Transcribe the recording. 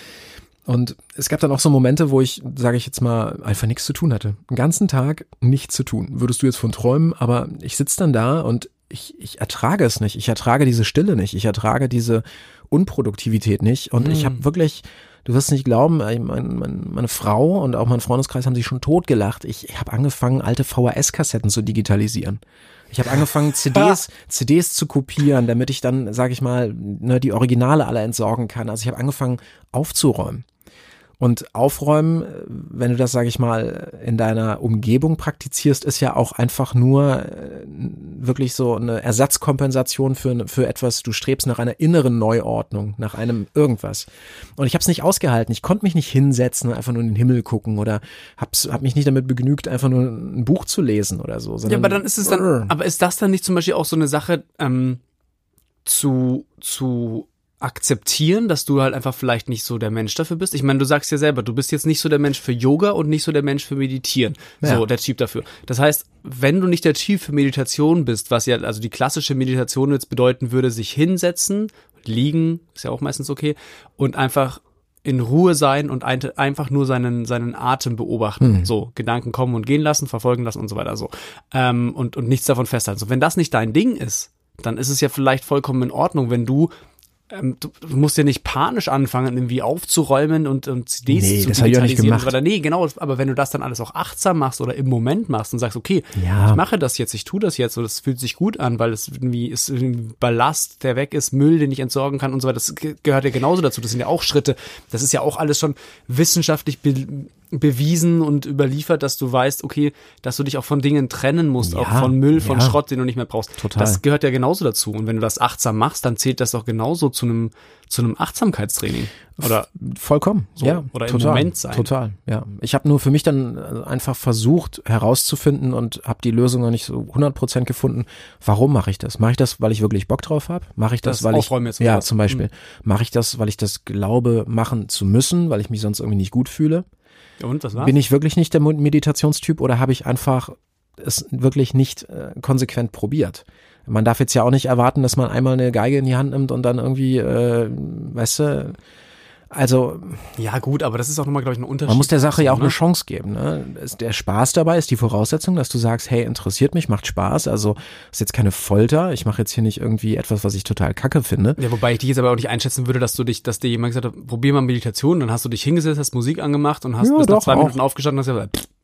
Und es gab dann auch so Momente, wo ich, sage ich jetzt mal, einfach nichts zu tun hatte. Den ganzen Tag nichts zu tun. Würdest du jetzt von träumen, aber ich sitze dann da und ich, ich ertrage es nicht. Ich ertrage diese Stille nicht. Ich ertrage diese Unproduktivität nicht. Und ich habe wirklich, du wirst nicht glauben, ey, mein, mein, meine Frau und auch mein Freundeskreis haben sich schon totgelacht. Ich, ich habe angefangen, alte VHS-Kassetten zu digitalisieren. Ich habe angefangen, CDs, CDs zu kopieren, damit ich dann, sage ich mal, ne, die Originale alle entsorgen kann. Also ich habe angefangen, aufzuräumen. Und aufräumen, wenn du das, sage ich mal, in deiner Umgebung praktizierst, ist ja auch einfach nur äh, wirklich so eine Ersatzkompensation für, für etwas. Du strebst nach einer inneren Neuordnung, nach einem irgendwas. Und ich habe es nicht ausgehalten. Ich konnte mich nicht hinsetzen, einfach nur in den Himmel gucken oder hab's, hab mich nicht damit begnügt, einfach nur ein Buch zu lesen oder so. Ja, sondern- aber dann ist es dann, aber ist das dann nicht zum Beispiel auch so eine Sache ähm, zu, zu akzeptieren, dass du halt einfach vielleicht nicht so der Mensch dafür bist? Ich meine, du sagst ja selber, du bist jetzt nicht so der Mensch für Yoga und nicht so der Mensch für Meditieren. Ja. So, der Typ dafür. Das heißt, wenn du nicht der Typ für Meditation bist, was ja, also die klassische Meditation jetzt bedeuten würde, sich hinsetzen, liegen, ist ja auch meistens okay, und einfach in Ruhe sein und ein, einfach nur seinen, seinen Atem beobachten. Hm. So, Gedanken kommen und gehen lassen, verfolgen lassen und so weiter. So. Ähm, und, und nichts davon festhalten. So, wenn das nicht dein Ding ist, dann ist es ja vielleicht vollkommen in Ordnung, wenn du, ähm, du, du musst ja nicht panisch anfangen, irgendwie aufzuräumen und, und CDs Nee, zu das hab ich auch nicht digitalisieren und so gemacht. weiter. Nee, genau, aber wenn du das dann alles auch achtsam machst oder im Moment machst und sagst, okay, Ja. ich mache das jetzt, ich tue das jetzt und es fühlt sich gut an, weil es irgendwie ist irgendwie Ballast, der weg ist, Müll, den ich entsorgen kann und so weiter, das ge- gehört ja genauso dazu, das sind ja auch Schritte, das ist ja auch alles schon wissenschaftlich be bewiesen und überliefert, dass du weißt, okay, dass du dich auch von Dingen trennen musst, auch Ja, von Müll, von ja. Schrott, den du nicht mehr brauchst. Total. Das gehört ja genauso dazu und wenn du das achtsam machst, dann zählt das doch genauso zu einem zu einem Achtsamkeitstraining oder Vollkommen. So, ja, oder im total, Moment sein. Total, ja. Ich habe nur für mich dann äh, einfach versucht herauszufinden und habe die Lösung noch nicht so 100% gefunden. Warum mache ich das? Mache ich das, weil ich wirklich Bock drauf habe? Mache ich das, Das weil ich Aufräumen jetzt Mhm. ja, oder was? zum Beispiel, mache ich das, weil ich das glaube machen zu müssen, weil ich mich sonst irgendwie nicht gut fühle? und was war? Bin ich wirklich nicht der Mo- Meditationstyp oder habe ich einfach es wirklich nicht äh, konsequent probiert? Man darf jetzt ja auch nicht erwarten, dass man einmal eine Geige in die Hand nimmt und dann irgendwie, äh, weißt du, also Ja, gut, aber das ist auch nochmal, glaube ich, ein Unterschied. man muss der Sache ja auch ne? eine Chance geben. Ne? Es- Der Spaß dabei ist die Voraussetzung, dass du sagst, hey, interessiert mich, macht Spaß. Also ist jetzt keine Folter. Ich mache jetzt hier nicht irgendwie etwas, was ich total kacke finde. Ja, wobei ich dich jetzt aber auch nicht einschätzen würde, dass du dich, dass dir jemand gesagt hat, probier mal Meditation, dann hast du dich hingesetzt, hast Musik angemacht und hast Ja, bis nach doch, zwei auch. Minuten aufgestanden und hast gesagt, pff,